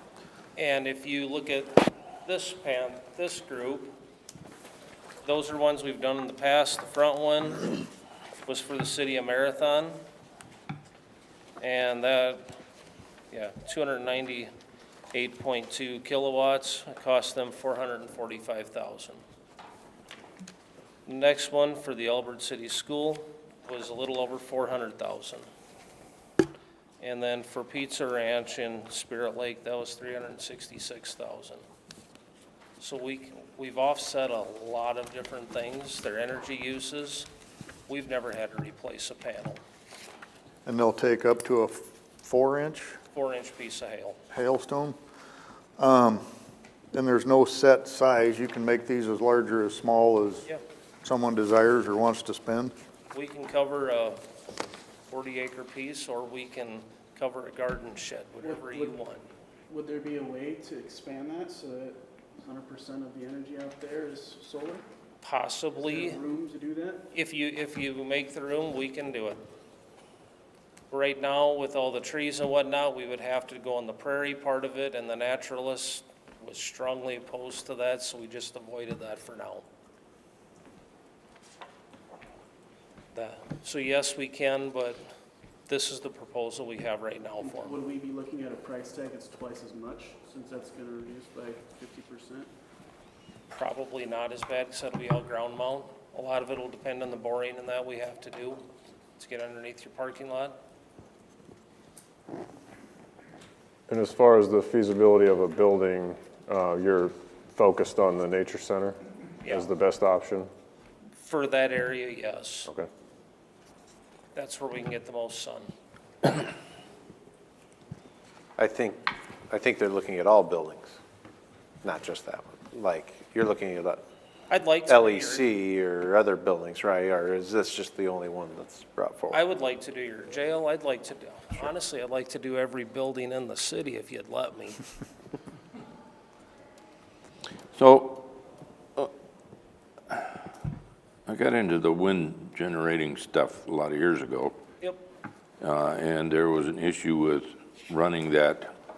And if you look at this pan, this group, those are ones we've done in the past. The front one was for the city of Marathon. And that, yeah, two hundred and ninety-eight point two kilowatts. It cost them four hundred and forty-five thousand. Next one for the Albert City School was a little over four hundred thousand. And then for Pizza Ranch in Spirit Lake, that was three hundred and sixty-six thousand. So we, c- we've offset a lot of different things, their energy uses. We've never had to replace a panel, And they'll take up to a four-inch four-inch piece of hail. hailstone. Um, And there's no set size. You can make these as large or as small as Yeah. someone desires or wants to spend. We can cover a forty-acre piece, or we can cover a garden shed, whatever you want. Would there be a way to expand that so that hundred percent of the energy out there is solar? Is there Possibly. Room to do that? If you, if you make the room, we can do it. Right now, with all the trees and whatnot, we would have to go on the prairie part of it, and the naturalist was strongly opposed to that, so we just avoided that for now. That- so yes, we can, but this is the proposal we have right now for 'em. Would we be looking at a price tag that's twice as much, since that's gonna reduce by fifty percent? Probably not as bad, because it'll be all ground mount. A lot of it'll depend on the boring and that we have to do to get underneath your parking lot. And as far as the feasibility of a building, uh, you're focused on the nature center Yeah. as the best option? For that area, yes. Okay. That's where we can get the most sun. I think, I think they're looking at all buildings, not just that one. Like, you're looking at uh, I'd like to. do E your- LEC or other buildings, right? Or is this just the only one that's brought I forward? would like to do your jail. I'd like to do, honestly, I'd like to do every building in the city if you'd let me. So, uh, I got into the wind generating stuff a lot of years ago, Yep, uh, and there was an issue with running that